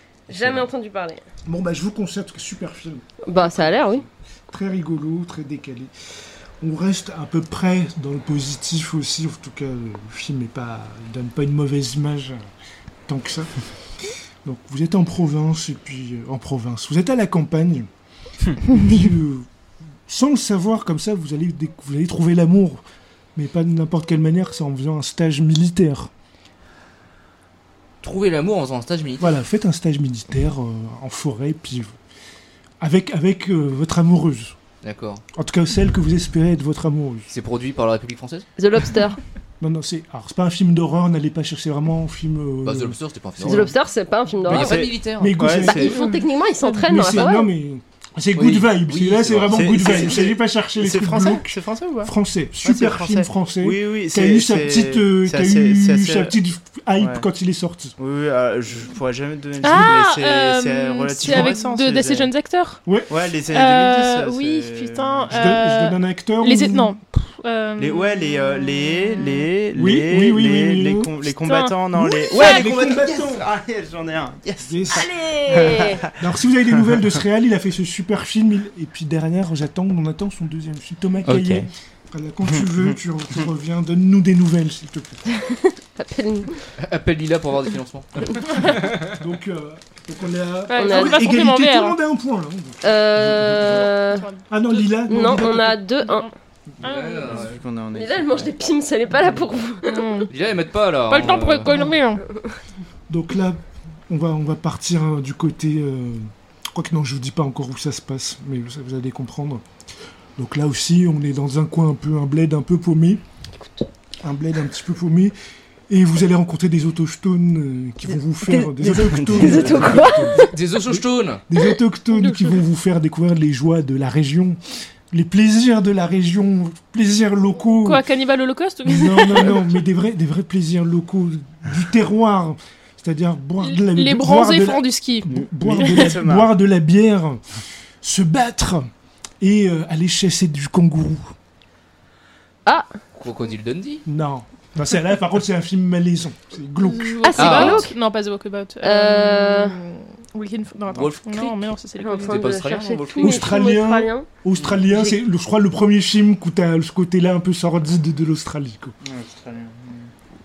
Jamais entendu parler. Bon, bah, je vous conseille, parce que super film. Bah ça a l'air, oui. très rigolo, très décalé. On reste à peu près dans le positif aussi, en tout cas le film ne pas, il donne pas une mauvaise image euh, tant que ça. Donc vous êtes en province et puis euh, en province, vous êtes à la campagne. Puis, euh, sans le savoir comme ça, vous allez, déc- vous allez trouver l'amour, mais pas de n'importe quelle manière, c'est en faisant un stage militaire. Trouver l'amour en faisant un stage militaire. Voilà, faites un stage militaire euh, en forêt, puis euh, avec, avec euh, votre amoureuse. D'accord. En tout cas, celle que vous espérez être votre amoureuse. C'est produit par la République française The Lobster. Non, non, c'est. Alors, c'est pas un film d'horreur, n'allez pas chercher vraiment un film. euh, Bah, The Lobster, c'était pas un film. The Lobster, c'est pas un film Mais il y a d'horreur. pas de Ouais. militaire. Mais écoute, Ouais, c'est- Bah c'est- ils font techniquement, ils s'entraînent mais dans c'est- la non, forêt. mais. C'est Oui, good vibe. oui, c'est- là, c'est c'est vrai. vraiment C'est- good c'est- vibe. c'est- N'allez pas chercher les C'est trucs français glauques. C'est français ou pas Français. Super c'est film français. français. Oui, oui. T'as c'est- eu sa c'est- petite, euh, c'est t'as assez- eu c'est assez- sa petite hype Ouais. quand il est sorti. Oui, oui, euh, je pourrais jamais te donner le Ah, titre, mais c'est- c'est euh, c'est relativement avec récent, deux c'est d'assez les- jeunes acteurs. Ouais, les années Euh, 2010. oui, c'est- putain. Je, donne, je donne un acteur. Les ou- non. pff, euh, Les, ouais, les, euh, les, les, Oui, les, oui, oui, les, oui, oui, les, oui. com- les Putain. combattants, non, Oui, les... Ouais, les, les combattants, combattants. yes. Ah, yes, j'en ai un Yes Yes. Allez Alors, si vous avez des nouvelles de ce réal, il a fait ce super film. il- Et puis, dernière, j'attends, on attend son deuxième film. Thomas Caillet. Voilà, quand tu veux, tu, re- tu reviens. Donne-nous des nouvelles, s'il te plaît. Appelle-nous. Appelle Lila pour avoir des financements. Donc, euh, donc on est à Ouais, on a pas Ah égalité, forcément tout vert, le hein. monde a un point là. Euh... Ah non, Lila. Non, Lila, on a 2-1. Ah, oui. Lila, Vu qu'on est en Mais là, équipe, elle mange des pims, elle est pas là pour vous. Mm. Lila, elle m'aide pas là. Pas hein, le temps pour euh. économiser. hein. Donc là, on va, on va partir hein, du côté. euh, Quoique non, je vous dis pas encore où ça se passe, mais vous, vous allez comprendre. Donc là aussi, on est dans un coin un peu, un bled un peu paumé. Un bled un petit peu paumé. Et vous allez rencontrer des autochtones euh, qui vont vous faire des, des- autochtones, des auto- quoi Des autochtones des autochtones qui vont vous faire découvrir les joies de la région, les plaisirs de la région, plaisirs locaux. Quoi, Cannibal Holocaust ou- Non, non, non, mais des vrais, des vrais plaisirs locaux du terroir, c'est-à-dire boire de la Les boire bronzés de la- font du ski. bo- boire, Mais- de la, Ça marche. boire de la bière, se battre et euh, aller chasser du kangourou. Crocodile Dundee Non. Non, c'est là, par contre, c'est un film malaisant, c'est glauque. The Ah, c'est Walkabout glauque Non, pas The Walkabout. Euh, Weekend... Non, attends. Wolf non, mais non, ça c'est les Je suis en train Cockney. C'était pas de australien, chercher Wolf tous les Australien. films australiens. Mm. J'ai- Australien, c'est, le- je crois, le premier film où t'as ce côté-là un peu sordi de, de l'Australie. quoi. Ouais, c'est très bien.